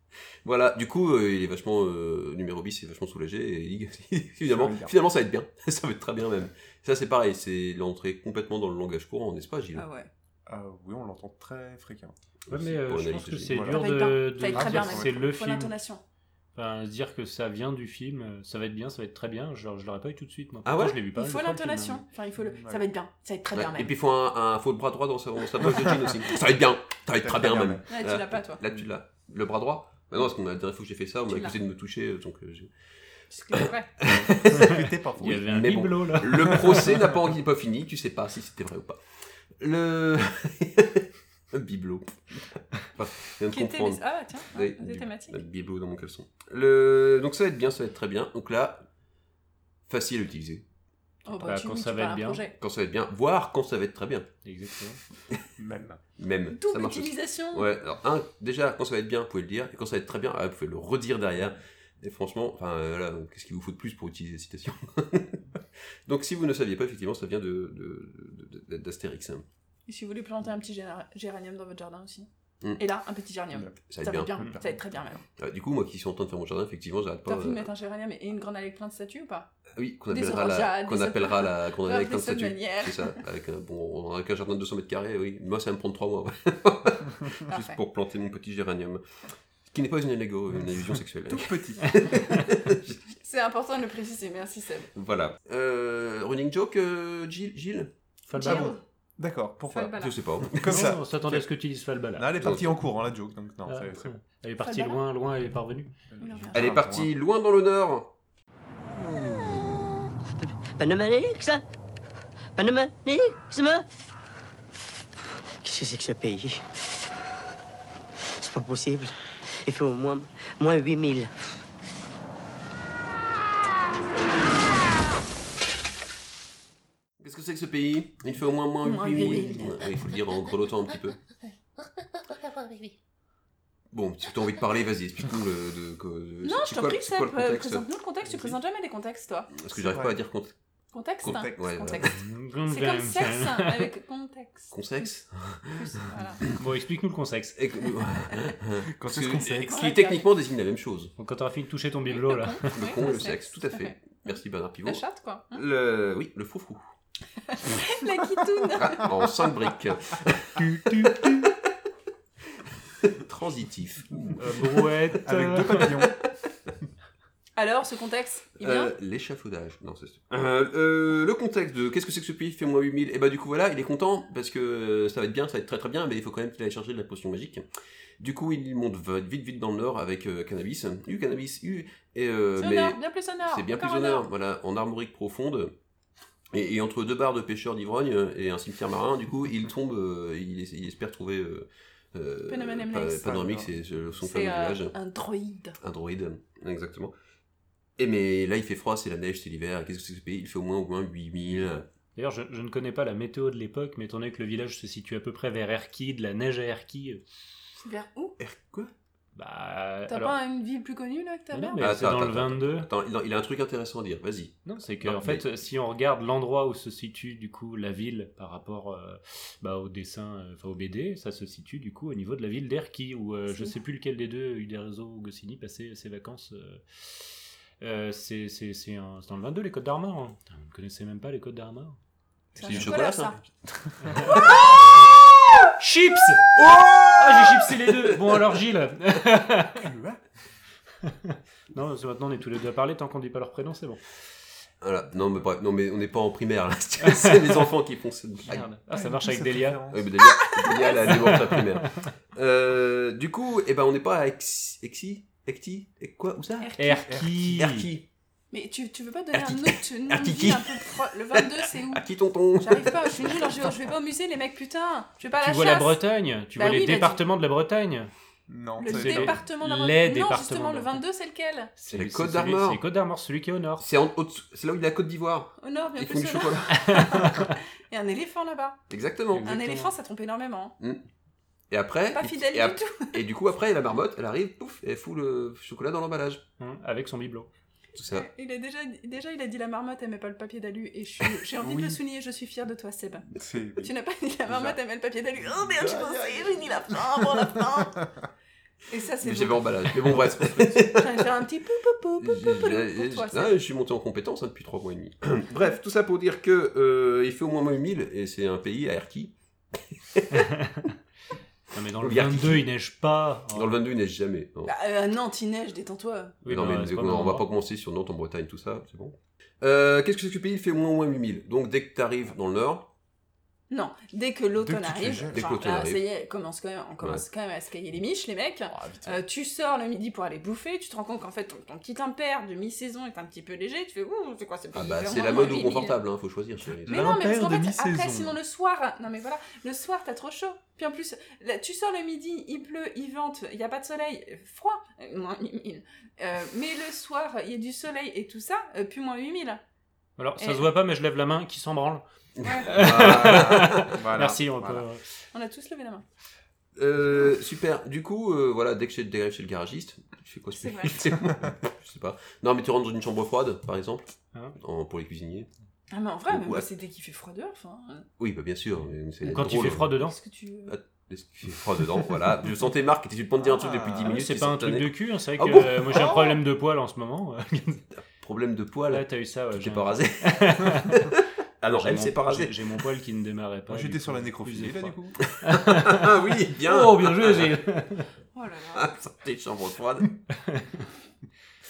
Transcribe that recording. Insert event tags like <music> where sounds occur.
Voilà, du coup, euh, il est vachement. euh, numéro 10 est vachement soulagé et il- <laughs> finalement, Super. finalement, ça va être bien. <laughs> ça va être très bien même. Ça, c'est pareil, c'est l'entrée complètement dans le langage courant, n'est-ce pas, Gilles Ah ouais. Ah oui, on l'entend très fréquemment. <laughs> Ouais, mais euh, Pour je analyse pense de que Gilles. c'est Voilà. dur Ça va de, être bien. Ça va de être dire très bien, que c'est mec. le Faut film. l'intonation. Enfin, se dire que ça vient du film, euh, ça va être bien, ça va être très bien, je, je l'aurais pas eu tout de suite. Moi. Ah Pourtant, ouais je l'ai vu pas. Il je faut crois, le l'intonation. film, Enfin, il faut le. Ouais. Ça va être bien. Ça va être très bien Ouais, Et même. puis il faut un, un faux bras droit dans sa, sa poche de jean <laughs> aussi. Ça va être bien, ça va être très bien même. Ouais, tu Là, l'as pas toi. Là, tu l'as. Le bras droit Bah non, parce qu'on a la dernière fois que j'ai fait ça, on m'a Tu l'as. accusé de me toucher, euh, donc euh, j'ai- Parce que c'est vrai. Discuté par euh, <laughs> Il y Oui, avait un mais bon. bibelot là. Le procès n'a pas, encore- pas fini, tu sais pas si c'était vrai ou pas. Le. <laughs> un bibelot. Enfin, je viens de Qui étaient comprendre. les. Ah, tiens, hein, Oui, des du- thématiques. un bibelot dans mon caleçon. Le... Donc ça va être bien, ça va être très bien. Donc là, facile à utiliser. Oh, Bah, bah, tu quand oui, ça tu parles va être un bien. projet. Quand ça va être bien, voire quand ça va être très bien. Exactement. Même. Même. ça Double marche aussi. utilisation. Ouais, alors un, déjà, quand ça va être bien, vous pouvez le dire, et quand ça va être très bien, ah, vous pouvez le redire derrière. Et franchement, enfin, euh, là, qu'est-ce qu'il vous faut de plus pour utiliser la citation <laughs> Donc, si vous ne saviez pas, effectivement, ça vient d'Astérix. De, de, de- d'Astérix, hein. Et si vous voulez planter un petit géra- géranium dans votre jardin aussi. Mm. Et là, un petit géranium. Ça Ça va va être Eh bien. être bien. Mm. Ça va être très bien même. Ah, du coup, moi qui suis en train de faire mon jardin, effectivement, j'arrête T'as pas. envie de euh, mettre un géranium et une grande allée avec plein de statues ou pas ah oui, qu'on des appellera la. orgeades, Qu'on des appellera la. Qu'on Grave, avec plein des de statues. saumonières. C'est ça, avec un, bon, avec un jardin de 200 mètres carrés, oui. Moi, ça va me prendre 3 mois, ouais, <laughs> juste Parfait. pour planter mon petit géranium. Ce qui n'est pas une allégo, une allusion sexuelle. Tout petit. C'est important de le préciser. Merci Seb. voilà. Euh, running joke, euh, Gilles, Gilles Falbala. Gilles. Bah D'accord, pourquoi Falbala. Je <laughs> sais pas. Comme Non, ça. On s'attendait à ce que tu dises Falbala. Là, elle est partie en cours, hein, la joke. Donc, non, Ah, c'est- c'est- Elle est partie Falbala loin, loin, elle est parvenue. Elle est partie loin dans le nord. Panamanix Panamanix me- Qu'est-ce que c'est que ce pays C'est pas possible. Il fait au moins, moins 8000. Qu'est-ce que c'est que ce pays Il fait au moins moins Moins 8000. huit mille. Ouais, Il faut le dire en grelottant un petit peu. Bon, si t'as envie de parler, vas-y, explique-nous le. de- que- Non, c'est je t'en quoi- prie, c'est Seb, quoi le euh, contexte présente-nous le contexte. Tu Vas-y. présentes jamais des contextes, toi. Parce que j'arrive Ouais. pas à dire cont- Contexte. Contexte, hein. ouais, Contexte. C'est comme sexe hein, <laughs> avec contexte. Consex Plus, voilà. Bon, explique-nous le contexte. Et <laughs> que- Parce est-ce que- qu'on sait Qui techniquement désigne la même chose. Donc, quand t'auras fini de toucher ton bibelot Oh là. Le Oui, con et le sexe, tout à fait. Merci Bernard Pivot. La chatte, quoi. hein. <laughs> Le. Oui, le foufou. La kitoune. Ah, en <laughs> 5 briques. Transitif. Euh, brouette. <laughs> Avec euh, deux papillons. Alors, ce contexte, il vient Euh, L'échafaudage. Non, c'est Euh, euh, le contexte de qu'est-ce que c'est que ce pays fait moins 8000 Et bah du coup voilà, il est content parce que euh, ça va être bien, ça va être très très bien, mais il faut quand même qu'il aille chercher de la potion magique. Du coup, il monte v- vite vite dans le nord avec euh, cannabis, eu cannabis, eu et euh, mais sonore, bien plus sonore. c'est bien encore plus un honneur, or. voilà, en armorique profonde. Et, et entre deux barres de pêcheurs d'ivrognes et un cimetière marin, du coup, il tombe, euh, il, es- il espère trouver. Euh, euh, Penomen Pa- Emlex. Panormix, c'est euh, son fameux C'est euh, village. un droïde. Un droïde, exactement. Et mais là, il fait froid, c'est la neige, c'est l'hiver. Qu'est-ce que c'est que ce pays Il fait au moins, au moins 8000. D'ailleurs, je, je ne connais pas la météo de l'époque, mais étant donné que le village se situe à peu près vers Erki, de la neige à Erki, euh, Vers où Quoi bah. T'as alors- pas une ville plus connue, là, que ta Mais mère non, mais Attends, c'est dans attends, le attends, 22. Attends, il a, il a un truc intéressant à dire, vas-y. Non, c'est que Non, en fait, si on regarde l'endroit où se situe du coup la ville par rapport euh, bah, au dessin, euh, enfin au BD, ça se situe du coup au niveau de la ville d'Erki, où euh, je Si. sais plus lequel des deux, Uderzo ou Goscinny, passait ses vacances. euh, euh, c'est c'est- c'est un- c'est dans le 22, les Côtes d'Armor. hein. Putain, Vous ne connaissez même pas les Côtes d'Armor C'est du un chocolat, chocolat, ça ça. Chips Ah, j'ai chipsé les deux Bon, alors <laughs> Gilles Non, c'est maintenant on est tous les deux à parler, tant qu'on dit pas leur prénom, c'est bon. Voilà. Non, mais bref, non, mais on n'est pas en primaire là. <laughs> c'est les enfants qui font cette blague. Ah. Merde. Ah, ça marche avec Delia. Oui, mais Delia, Delia, elle a démontré la primaire. Euh, du coup, eh ben, on n'est pas à Ex- Exi Ecti Et quoi Où ça Erki Erki. Mais tu, tu veux pas donner un Arti- autre nom de Artiki. ville un peu pro- Le 22, c'est où Erki tonton J'arrive pas, je suis nulle en géo, je vais pas au musée, les mecs, putain. Je vais pas à la Tu vois la chasse. Bretagne Tu Bah vois oui, les bah, départements de la Bretagne Non, Le ça- C'est département de la les Bretagne. Non, départements justement, de le la 22, c'est lequel C'est les lui- Côtes c'est celui- d'Armor. C'est les Côtes d'Armor, celui qui est au nord. C'est en haut de- c'est là où il y a la Côte d'Ivoire. Au nord, bien Ils font plus du au nord. chocolat. Il y a un éléphant là-bas. Exactement. Un Exactement. éléphant, ça trompe énormément. Et après, Pas il- fidèle et, ap- du tout. et du coup, après, la marmotte, elle arrive, pouf, et elle fout le chocolat dans l'emballage. Hein, avec son bibelot. Tout ça. Il a déjà, déjà, il a dit la marmotte aimait pas le papier d'alu et je suis- j'ai envie de le souligner, je suis fière de toi Seb. c'est- Tu n'as pas dit la marmotte aimait le papier d'alu. Oh merde, j'ai pensé, j'ai dit la fin, bon la fin. Et ça c'est Mais j'avais bon. <laughs> emballage. Mais bon, bref. J'ai j'ai un petit pou pou pou pou pou pou <laughs> J'ai- pour j'ai- toi ah, Seb. je suis monté en compétence hein, depuis 3 mois <laughs> et demi. Bref, tout ça pour dire que euh, il fait au moins moins 1000 et c'est un pays à Erki. Non, mais dans le Il y a- 22, il neige pas. Dans le 22, il neige jamais. non. Bah, euh, Nantes, il neige, détends-toi. Ah, Oui, non, bah, mais c'est pas on va normal. pas commencer sur Nantes, en Bretagne, tout ça, c'est bon. Euh, Qu'est-ce que c'est que ce pays Il fait moins moins 8000. Donc dès que t'arrives dans le nord, Non, dès que Dès l'automne que tu te arrive, gèles. Dès que genre, l'automne là, arrive. ça y est, commence quand même, on commence quand même à se cailler les miches, les mecs. Ah, vite. Euh, tu sors le midi pour aller bouffer, tu te rends compte qu'en fait ton, ton petit impair de mi-saison est un petit peu léger, tu fais ouh, c'est quoi c'est ah pas bah, vraiment c'est la mode ou mille- confortable, hein, faut choisir. chérie. Mais non, mais parce L'impair qu'en de fait, après, mi-saison. sinon le soir, non mais voilà, le soir t'as trop chaud. Puis en plus, là, tu sors le midi, il pleut, il vente, il y a pas de soleil, euh, froid, euh, moins 8000. Euh, mais le soir, il y a du soleil et tout ça, euh, plus moins 8000. Alors, ça Et- se voit pas, mais je lève la main, qui s'en branle Ah, Voilà, Merci, on voilà. peut. On a tous levé la main. Euh, super. Du coup, euh, voilà, dès que je dérive chez le garagiste, je fais quoi ce C'est <laughs> pays Je sais pas. Non, mais tu rentres dans une chambre froide, par exemple, Hein en- pour les cuisiniers. Ah mais en vrai, Ou- même ou- pas, c'est dès qu'il fait froid dehors, enfin. euh, Oui, bah bien sûr. mais c'est Quand il drôle. fait froid dedans. Qu'est-ce que tu. Est-ce qu'il fait froid dedans <laughs> Voilà. Je sentais Marc qui était sur le point de dire un truc depuis 10 Ah Ah oui, minutes. c'est qui pas un truc s'entraînait. de cul, hein, c'est vrai Ah que bon euh, moi j'ai un problème de poil en ce moment. Problème de poil. Là, t'as eu ça, ouais. tu t'es j'ai pas un- <laughs> rasé. ah non, j'ai elle mon- s'est pas rasée. j'ai- J'ai mon poil qui ne démarrait pas. Moi, J'étais du sur coup, la nécrophilie, plus de là, du froid. coup. Ah oui, bien. Oh, bien joué, Gilles. Oh là là. <laughs> Ça, Des chambres <laughs> froides.